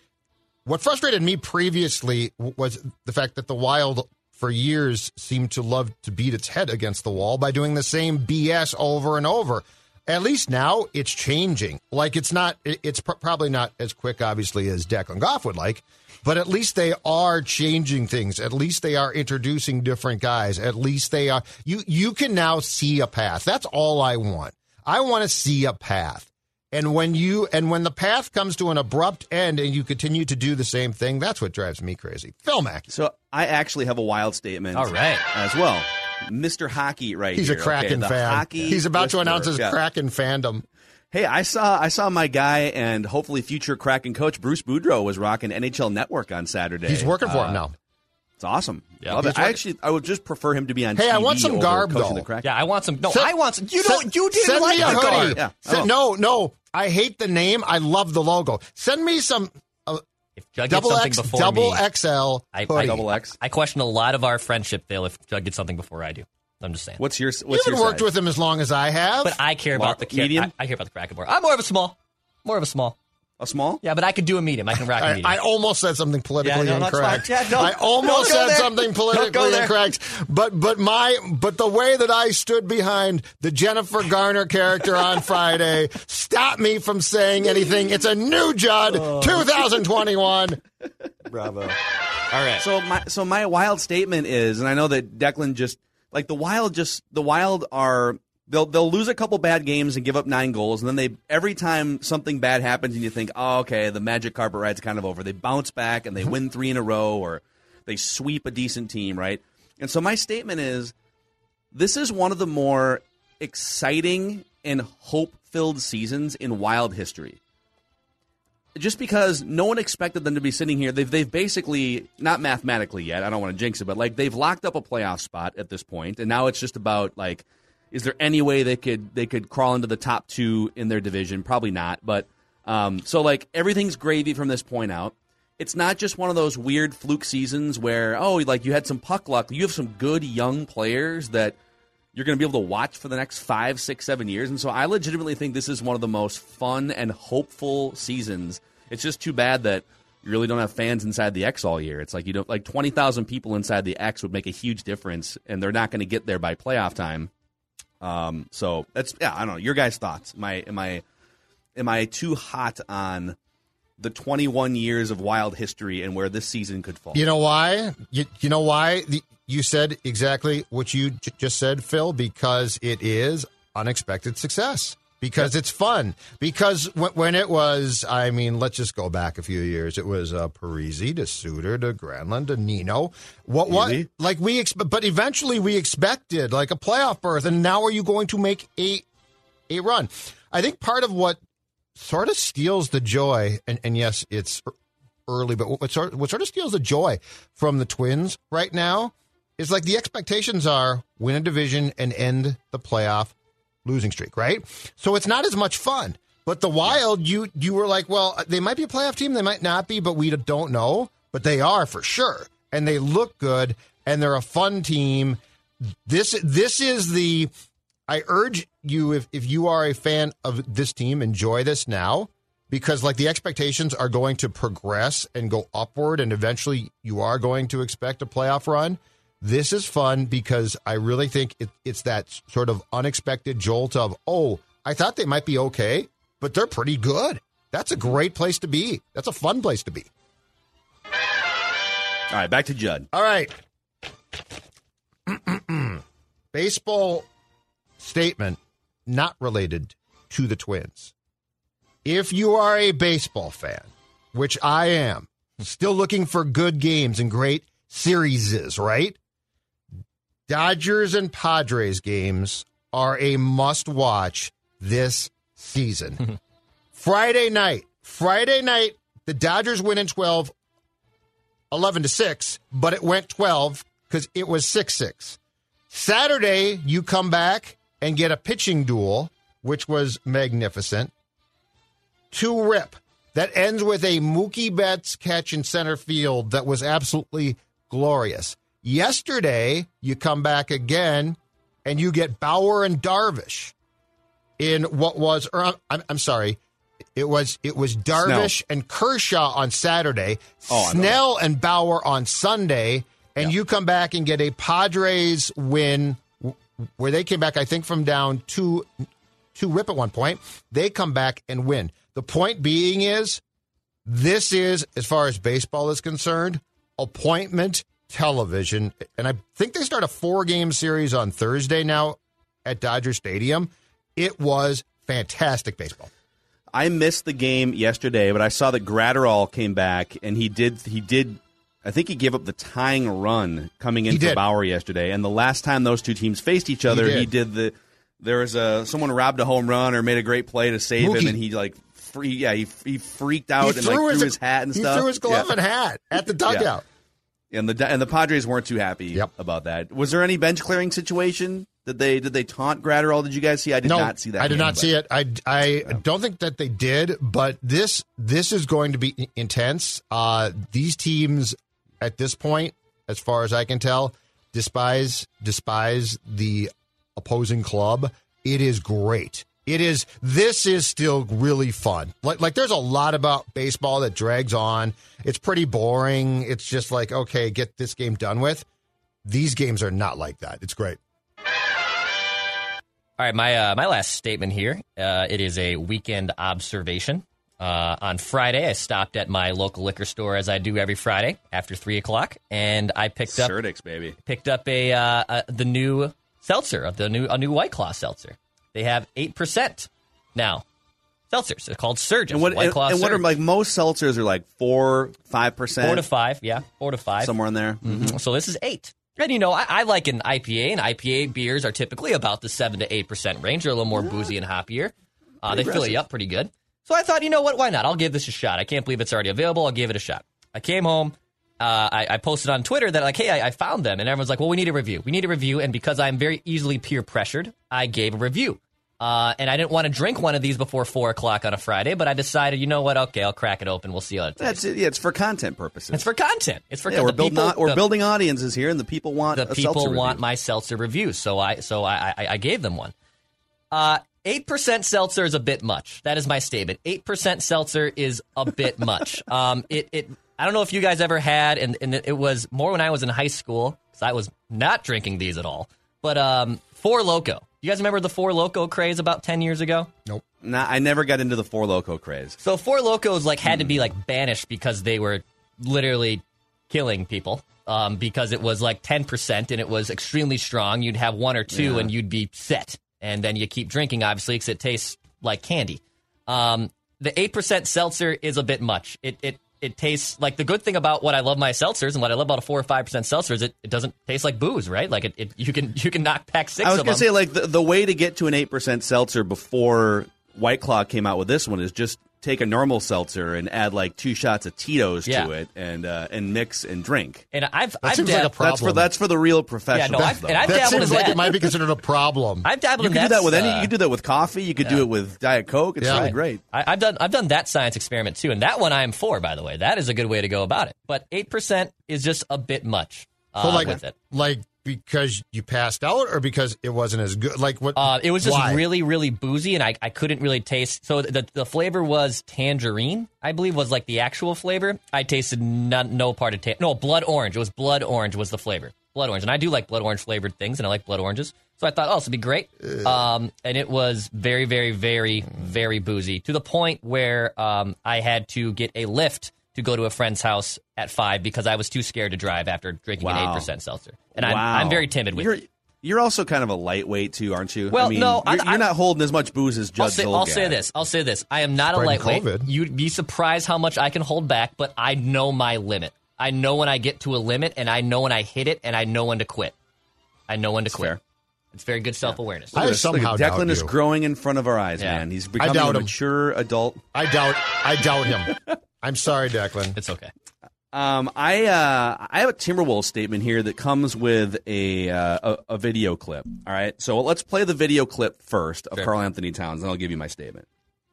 What frustrated me previously was the fact that the Wild, for years, seemed to love to beat its head against the wall by doing the same BS over and over. At least now it's changing. Like it's not, it's pr- probably not as quick, obviously, as Declan Goff would like, but at least they are changing things. At least they are introducing different guys. At least they are. You you can now see a path. That's all I want. I want to see a path. And when you and when the path comes to an abrupt end and you continue to do the same thing, that's what drives me crazy. Phil Mackey. So I actually have a wild statement. All right. As well. Mr. Hockey right here. He's here. a Kraken okay, fan. Hockey He's about to announce his Yeah. Kraken fandom. Hey, I saw I saw my guy and hopefully future Kraken coach Bruce Boudreau was rocking NHL Network on Saturday. He's working for Uh, him now. It's awesome. Yeah. Love it. I actually I would just prefer him to be on Hey, I want some garb, though. yeah, I want some. No, Send- I want some. You Send- don't. You didn't send like me a the hoodie. garb. Yeah. Send- Oh. No, no. I hate the name. I love the logo. Send me some If Jug gets double something X, before double me, XL I- I. Double X. I question a lot of our friendship, Phil. If Jug gets something before I do, I'm just saying. What's your You what's haven't your worked size? with him as long as I have. But I care Lar- about the medium? I, I care about the Kraken more. I'm more of a small. More of a small. A small? Yeah, but I could do a medium. I can rock a I, medium. I almost said something politically Yeah, no, incorrect. Yeah, don't- I almost said there. something politically incorrect. But but my but the way that I stood behind the Jennifer Garner character on Friday stopped me from saying anything. It's a new Judd, Oh. 2021. Bravo. All right. So my so my wild statement is, and I know that Declan just like the Wild just the Wild are they'll they'll lose a couple bad games and give up nine goals, and then they every time something bad happens and you think, oh okay, the magic carpet ride's kind of over. They bounce back and they mm-hmm. win three in a row, or they sweep a decent team, right? And so my statement is, this is one of the more exciting and hope filled seasons in Wild history just because no one expected them to be sitting here, they've they've basically not mathematically yet. I don't want to jinx it, but like they've locked up a playoff spot at this point, and now it's just about like, is there any way they could they could crawl into the top two in their division? Probably not, but um, so like everything's gravy from this point out. It's not just one of those weird fluke seasons where oh like you had some puck luck. You have some good young players that you're going to be able to watch for the next five, six, seven years. And so I legitimately think this is one of the most fun and hopeful seasons. It's just too bad that you really don't have fans inside the X all year. It's like you don't like twenty thousand people inside the X would make a huge difference, and they're not going to get there by playoff time. Um, so that's yeah, I don't know. Your guys' thoughts? Am I am I am I too hot on the 21 years of wild history and where this season could fall? You know why? You, you know why? The, you said exactly what you j- just said, Phil, because it is unexpected success. Because it's fun. Because when, when it was, I mean, let's just go back a few years. It was uh, Parise to Suter to Granlund to Nino. What? What? Like we, expe- but eventually we expected like a playoff berth, and now are you going to make a a run? I think part of what sort of steals the joy, and, and yes, it's early, but what sort, what sort of steals the joy from the Twins right now is like the expectations are win a division and end the playoff losing streak, right? So it's not as much fun. But the Wild, you you were like, well, uh, they might be a playoff team, they might not be, but we don't know. But they are for sure, and they look good, and they're a fun team. This this is the. I urge you if if you are a fan of this team, enjoy this now because like the expectations are going to progress and go upward, and eventually you are going to expect a playoff run. This is fun because I really think it, it's that sort of unexpected jolt of, oh, I thought they might be okay, but they're pretty good. That's a great place to be. That's a fun place to be. All right, back to Judd. All right. Baseball statement not related to the Twins. If you are a baseball fan, which I am, still looking for good games and great series, right? Dodgers and Padres games are a must watch this season. Friday night, Friday night, the Dodgers win in 12, 11 to 6, but it went 12 because it was 6 6. Saturday, you come back and get a pitching duel, which was magnificent. Two rip that ends with a Mookie Betts catch in center field that was absolutely glorious. Yesterday, you come back again and you get Bauer and Darvish in what was, or uh, I'm, I'm sorry, it was it was Darvish and Kershaw on Saturday, Oh, Snell and Bauer on Sunday, and you come back and get a Padres win where they came back, I think, from down two two rip at one point. They come back and win. The point being is, this is as far as baseball is concerned, appointment television, and I think they start a four game series on Thursday now at Dodger Stadium. It was fantastic baseball. I missed the game yesterday, but I saw that Graterol came back and he did he did I think he gave up the tying run coming in He for. Bauer yesterday. And the last time those two teams faced each other, did. he did the there was a someone robbed a home run or made a great play to save Mookie. him and he like free yeah, he he freaked out and like threw his, hat and he stuff. threw his glove Yeah. and hat at the dugout. And the and the Padres weren't too happy Yep. about that. Was there any bench clearing situation? Did they did they taunt Graterol? Did you guys see? I did no, not see that. I did game, not but- see it. I, I don't think that they did, but this this is going to be intense. Uh, these teams at this point, as far as I can tell, despise despise the opposing club. It is great. It is. This is still really fun. Like like there's a lot about baseball that drags on. It's pretty boring. It's just like okay, get this game done with. These games are not like that. It's great. All right, my uh, my last statement here. Uh, it is a weekend observation. Uh, on Friday, I stopped at my local liquor store as I do every Friday after three o'clock, and I picked up Surdix, baby. picked up a, uh, uh the new seltzer of the new a new White Claw seltzer. They have eight percent now. Seltzers. They're called Surges. And what White and, Claw and what are like most seltzers are like four five percent four to five? Yeah, four to five. somewhere in there. Mhm. So this is eight. And you know, I, I like an IPA, and IPA beers are typically about the seven to eight percent range. They're a little more boozy and hoppier. Uh, they fill you up pretty good. So I thought, you know what? Why not? I'll give this a shot. I can't believe it's already available. I'll give it a shot. I came home. Uh, I, I posted on Twitter that like, hey, I, I found them, and everyone's like, well, we need a review. We need a review, and because I'm very easily peer pressured, I gave a review. Uh, and I didn't want to drink one of these before four o'clock on a Friday, but I decided, you know what? Okay, I'll crack it open. We'll see how it tastes. That's it. Yeah, it's for content purposes. It's for content. It's for yeah, we're building people- we're the- building audiences here, and the people want the people want review. my seltzer review, so I so I I, I gave them one. Uh, Eight percent seltzer is a bit much. That is my statement. Eight percent seltzer is a bit much. Um, it it I don't know if you guys ever had, and, and it was more when I was in high school because I was not drinking these at all. But um, Four Loco. You guys remember the Four Loco craze about ten years ago? Nope. Nah, I never got into the four loco craze. So Four Locos like had to be like banished because they were literally killing people. Um, because it was like ten percent and it was extremely strong. You'd have one or two Yeah. and you'd be set, and then you keep drinking obviously because it tastes like candy. Um, the eight percent seltzer is a bit much. It it it tastes like the good thing about what I love my seltzers and what I love about a four or five percent seltzer is it, it doesn't taste like booze, right? Like it, it you can you can knock back six I was gonna them. say like the, the way to get to an eight percent seltzer before White Claw came out with this one is just take a normal seltzer and add like two shots of Tito's Yeah. to it and uh, and mix and drink. And I've That I've seems like a problem. That's for that's for the real yeah, no, I've, though. and I've that dabbled seems in like that. it might be considered a problem. I've dabbled you in can do that with any. uh, You can do that with coffee. You could do it with Diet Coke. It's Yeah. really great. I, I've done I've done that science experiment too, and that one I am for. By the way, that is a good way to go about it. But eight percent is just a bit much uh, so like, with it. like because you passed out or because it wasn't as good? Like what? Uh, it was just why? really, really boozy, and I, I couldn't really taste. So the the flavor was tangerine, I believe, was like the actual flavor. I tasted not, no part of ta- no blood orange. It was blood orange was the flavor, blood orange, and I do like blood orange flavored things, and I like blood oranges. So I thought, oh, this would be great. Um, and it was very, very, very, very boozy to the point where um, I had to get a lift to go to a friend's house at five because I was too scared to drive after drinking an eight percent seltzer. And I'm, I'm very timid with you're, it. You're also kind of a lightweight too, aren't you? Well, I mean, no, you're, I- you're not holding as much booze as Judd I'll say, I'll say this. I'll say this. I am not a lightweight. COVID. You'd be surprised how much I can hold back, but I know my limit. I know when I get to a limit, and I know when I hit it, and I know when to quit. I know when to quit. fair. It's very good self awareness. I Look at this. Somehow Declan doubt is you. growing in front of our eyes, Yeah. man. He's becoming doubt a him. mature adult. I doubt. I doubt him. I'm sorry, Declan. It's okay. Um, I uh, I have a Timberwolves statement here that comes with a, uh, a a video clip. All right, so let's play the video clip first of Sure. Karl-Anthony Towns, and I'll give you my statement.